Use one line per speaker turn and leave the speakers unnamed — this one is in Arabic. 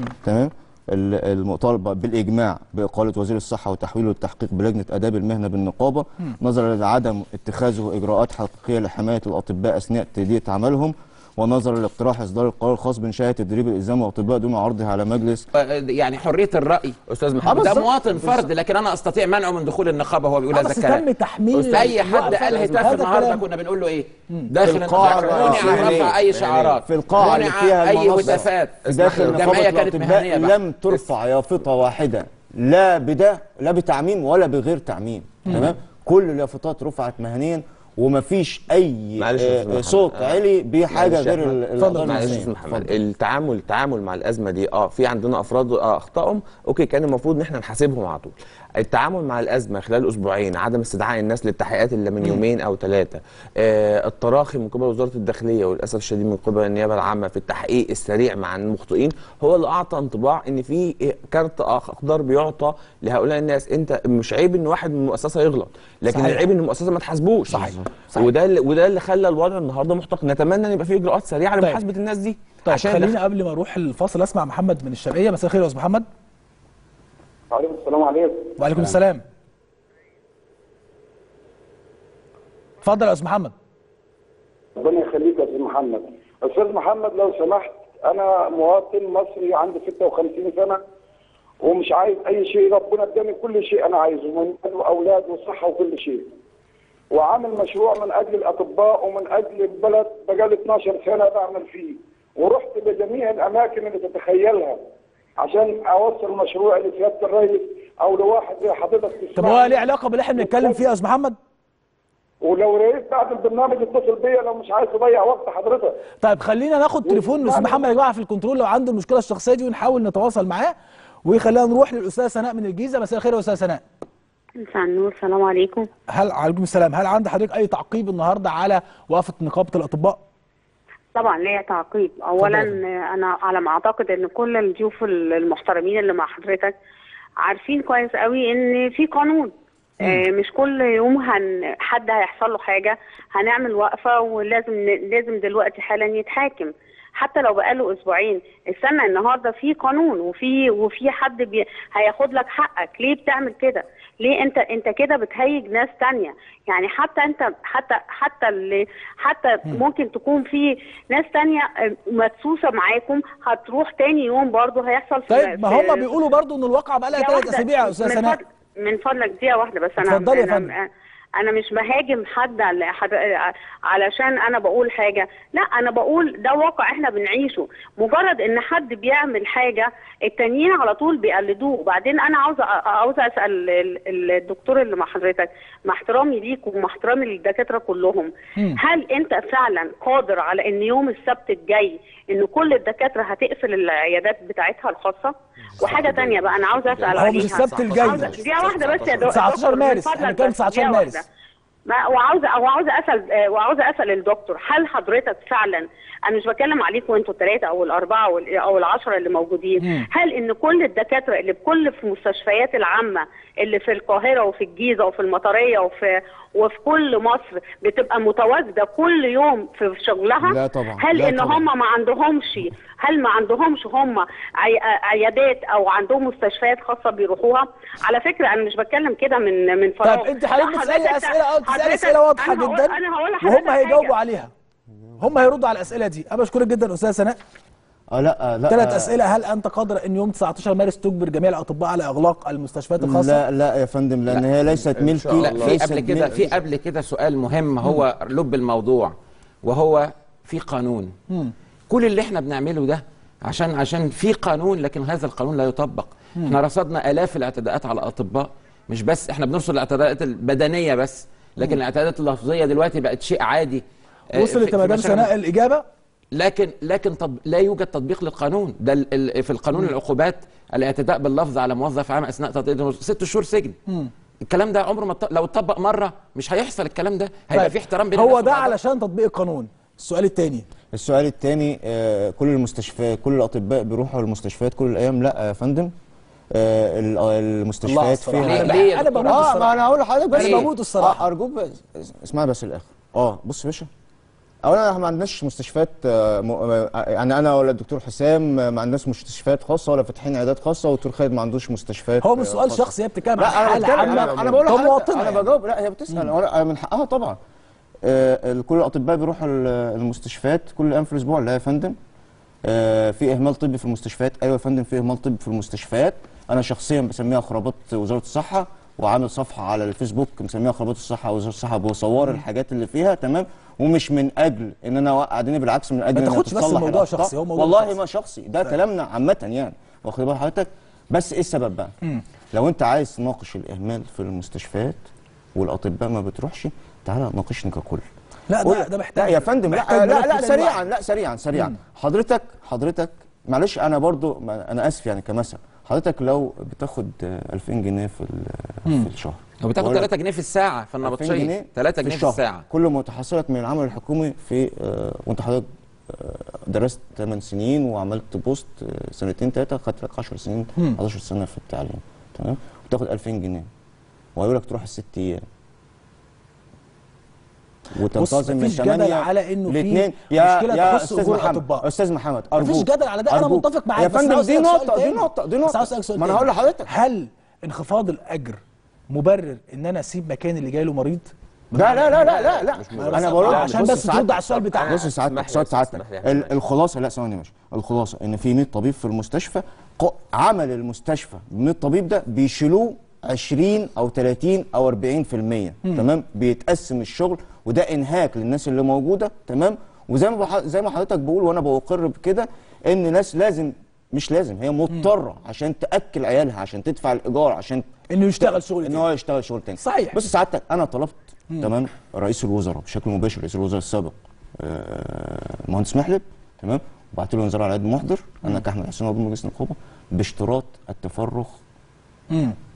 تمام؟ المطالبة بالإجماع بإقالة وزير الصحة وتحويله للتحقيق بلجنة آداب المهنة بالنقابة نظرا لعدم اتخاذه إجراءات حقيقية لحماية الأطباء أثناء تاديه عملهم ونظرا لاقتراح إصدار القرار الخاص بانشاء تدريب الإلزام والاطباء دون عرضه على مجلس
يعني حرية الرأي
أستاذ
آه،
محمد
ده
بالظبط.
مواطن فرد لكن أنا أستطيع منعه من دخول النقابة وهو بيقول
آه،
هذا
بس
الكلام
تم تحميل
أي حد قال. هتاف
هذا
النهارده. كنا بنقول له إيه داخل
الرئيسية.
رفع أي شعارات
في القاعة اللي فيها أي
هتافات
داخل نقابه
الجمعية كانت مهنية.
لم ترفع يافطه واحدة لا بده لا بتعميم ولا بغير تعميم تمام كل اليافطات رفعت مهنيا ومفيش
أي
آه،. صوت
آه.
علي بحاجه غير
معلش محمد. التعامل التعامل مع الأزمة دي آه في عندنا أفراد آه أخطائهم. أوكي كان المفروض إن إحنا نحاسبهم على طول. التعامل مع الأزمة خلال أسبوعين عدم استدعاء الناس للتحقيقات الا من يومين أو ثلاثة آه التراخي من قبل وزارة الداخلية وللأسف الشديد من قبل النيابة العامة في التحقيق السريع مع المخطئين هو اللي أعطى انطباع إن في كارت أخضر بيعطى لهؤلاء الناس. أنت مش عيب إن واحد من المؤسسة يغلط. لكن
صحيح.
العيب إن المؤسسه ما تحاسبوش.
صحيح. صحيح.
وده اللي وده اللي خلى الوضع النهارده محتق. نتمنى إن يبقى في إجراءات سريعة
طيب.
لمحاسبة الناس دي
طيب
عشان
خلينا قبل ما أروح الفاصل أسمع محمد من الشرقية. مساء الخير يا أستاذ محمد.
وعليكم السلام عليكم.
وعليكم السلام. اتفضل يا أستاذ محمد.
ربنا يخليك يا أستاذ محمد. أستاذ محمد لو سمحت أنا مواطن مصري عندي 56 سنة. ومش عايز أي شيء ربنا اداني كل شيء أنا عايزه من أولاد وصحة وكل شيء. وعامل مشروع من أجل الأطباء ومن أجل البلد بقالي 12 سنة بعمل فيه. ورحت لجميع الأماكن اللي تتخيلها عشان أوصل مشروع لسياده الرئيس أو لواحد زي حضرتك
طب هو ليه علاقة باللي إحنا بنتكلم فيه يا أستاذ محمد؟
ولو رئيس بعد البرنامج اتصل بيا لو مش عايز تضيع وقت حضرتك.
طيب خلينا ناخد تليفون الاستاذ محمد يا جماعة في الكنترول لو عنده المشكلة الشخصية دي ونحاول نتواصل معاه. وخلينا نروح للاستاذه سناء من الجيزة. مساء الخير يا استاذه سناء.
مساء النور. السلام عليكم.
هل عليكم السلام؟ هل عند حضرتك أي تعقيب النهارده على وقفة نقابة الأطباء؟
طبعا ليا تعقيب. اولا
اتفضلي.
أنا على ما أعتقد إن كل الضيوف المحترمين اللي مع حضرتك عارفين كويس قوي إن في قانون. آه، مش كل يوم هن حد هيحصل له حاجة. هنعمل وقفة ولازم لازم دلوقتي حالا يتحاكم. حتى لو بقاله أسبوعين استنى النهارده في قانون وفي وفي حد بي هياخد لك حقك ليه بتعمل كده ليه أنت أنت كده بتهيج ناس تانية يعني حتى أنت حتى حتى اللي حتى ممكن تكون في ناس تانية آه، مدسوسة معاكم هتروح تاني يوم برضه هيحصل في
طيب ما هم بيقولوا برضو إن الواقعه بقى لها ثلاث. أسابيع يا استاذه
من
سناء
من فضلك دقيقة واحدة بس أنا
اتفضلي يا فندم.
أنا مش بهاجم حد علشان أنا بقول حاجة، لا أنا بقول ده واقع إحنا بنعيشه، مجرد إن حد بيعمل حاجة التانيين على طول بيقلدوه، وبعدين أنا عاوزة عاوزة أسأل ال- ال- الدكتور اللي مع حضرتك مع احترامي ليك ومع احترامي للدكاترة كلهم، هل أنت فعلا قادر على إن يوم السبت الجاي إن كل الدكاترة هتقفل العيادات بتاعتها الخاصة؟ وحاجة تانية بقى أنا عاوزة أسأل
هو مش
عليها.
السبت الجاي.
دقيقة واحدة بس يا دكتور
19
من
مارس، كام
بس
19
دقيقة
مارس.
ما وعاوزه وعاوزه اسال وعاوزه أسأل الدكتور هل حضرتك فعلا أنا مش بتكلم عليكم أنتوا الثلاثه أو الأربعة أو ال- أو العشرة اللي موجودين. هل إن كل الدكاترة اللي بكل في المستشفيات العامة اللي في القاهرة وفي الجيزة وفي المطرية وفي وفي كل مصر بتبقى متواجدة كل يوم في شغلها؟
لا طبعا،
هل
لا
إن
طبعا.
هم ما عندهمش هل ما عندهمش هم عي- عيادات أو عندهم مستشفيات خاصة بيروحوها؟ على فكرة أنا مش بتكلم كده من من فراغ.
طيب أنت حضرتك
بتسألي
اسئله أه
بتسألي
أسئلة واضحة
أنا
جدا؟
أنا هقول
وهم هيجاوبوا. عليها. هم هيردوا على الأسئلة دي. أنا بشكرك جدا أستاذة سناء.
آه لا لا
ثلاث أسئلة. هل أنت قادر إن يوم 19 مارس تجبر جميع الأطباء على إغلاق المستشفيات الخاصة؟
لا لا يا فندم لأن هي ليست ملكي
لا في قبل كده في قبل كده سؤال مهم هو لب الموضوع وهو في قانون. كل اللي إحنا بنعمله ده عشان عشان في قانون لكن هذا القانون لا يطبق. إحنا رصدنا آلاف الاعتداءات على الأطباء. مش بس إحنا بنرصد الاعتداءات البدنية بس لكن الاعتداءات اللفظية دلوقتي بقت شيء عادي. آه،
وصلت يا
في
مدام سناء الإجابة؟
لكن لكن طب لا يوجد تطبيق للقانون. ده ال- ال- في القانون العقوبات الاعتداء باللفظ على موظف عام أثناء تطبيق ست شهور سجن. الكلام ده عمره ما لو اتطبق مرة مش هيحصل الكلام ده. هيبقى
طيب،
في احترام بين
هو ده. علشان تطبيق القانون. السؤال الثاني
السؤال الثاني آه كل المستشفيات كل الأطباء بيروحوا المستشفيات كل الأيام؟ لا يا فندم. آه المستشفيات. فيها
ليه- أنا؟
بموت
آه
الصراحة.
ما أنا هقول لحضرتك بس.
بموت الصراحة.
آه أرجوك بس. اسمعي بس الآخر آه بص يا باشا. اولا إحنا ما عندناش مستشفيات آه، آه، يعني أنا ولا الدكتور حسام آه، ما عندناش مستشفيات خاصة ولا فاتحين عيادات خاصة والدكتور خالد ما عندوش مستشفيات
هو مش سؤال. شخصي هي بتتكلم عن
حالة
عامة.
أنا, أنا بقول
أنا.
بجاوب لا هي بتسأل أنا من حقها طبعا. كل الأطباء بيروحوا ال- المستشفيات كل أيام في الأسبوع لا يا فندم. في إهمال طبي في المستشفيات. أيوه يا فندم في إهمال طبي في المستشفيات. أنا شخصيا بسميها خرابات وزارة الصحة وعامل صفحة على الفيسبوك مسميها خرابات الصحة وزارة الصحة بصور الحاجات اللي فيها تمام؟ ومش من أجل إن أنا أوقع ديني بالعكس من أجل
ما تاخدش بس الموضوع. شخصي، هو موضوع
والله. ما شخصي ده كلامنا عامة يعني واخد بال حضرتك؟ بس إيه السبب بقى؟ لو أنت عايز تناقش الإهمال في المستشفيات والأطباء ما بتروحش تعالى ناقشني ككل.
لا ده ده محتاج
لا يا فندم لا لا لا سريعا. لا سريعا سريعا. حضرتك حضرتك معلش أنا برضو أنا آسف يعني كمثل. حضرتك لو بتاخد آه، 2000 جنيه في في الشهر
وبتاخد
ولا
3 جنيه في الساعة في
2000
النبطشيه
جنيه
3 جنيه في
الشهر.
الساعة
كل ما تحصلك من العمل الحكومي في آه، وانت حضرتك آه، درست 8 سنين وعملت بوست آه، سنتين ثلاثة خدت لك 10 سنين 11 سنة في التعليم تمام وتاخد 2000 جنيه وهيقول لك تروح الست أيام وتنتظم من
مفيش جدل
8
على إنه في
لاثنين يا
تخص
محمد
الأطباء.
أستاذ محمد أرجوك
مفيش جدل على ده
أنا.
متفق معاك
يا فندم دي نقطة دي. نقطة دي
نقطة
ما
أنا.
هقول لحضرتك
هل انخفاض الأجر مبرر إن أنا أسيب مكان اللي جاي له مريض؟
لا لا لا لا لا لا. أنا بقول
عشان بس ترد
سعادتك-
على السؤال بتاعك.
بص
لي
سؤال سعادتك. الخلاصة لا ثواني يا باشا. الخلاصة إن في 100 طبيب في المستشفى ق- عمل المستشفى من الطبيب ده بيشيلوه 20 أو 30 أو 40 في المية تمام؟ بيتقسم الشغل وده إنهاك للناس اللي موجودة تمام؟ وزي ما بح... زي ما حضرتك بقول وأنا بقر بكده إن ناس لازم مش لازم هي مضطرة عشان تأكل عيالها عشان تدفع الإيجار عشان
إنه يشتغل شغل
ان
تاني.
هو يشتغل شغل تاني
صحيح.
بص سعادتك أنا طلبت تمام رئيس الوزراء بشكل مباشر رئيس الوزراء السابق آه، المهندس محلب تمام وبعت له انذار على يد محضر أنا كأحمد حسين عضو مجلس النقابة باشتراط التفرغ
مم.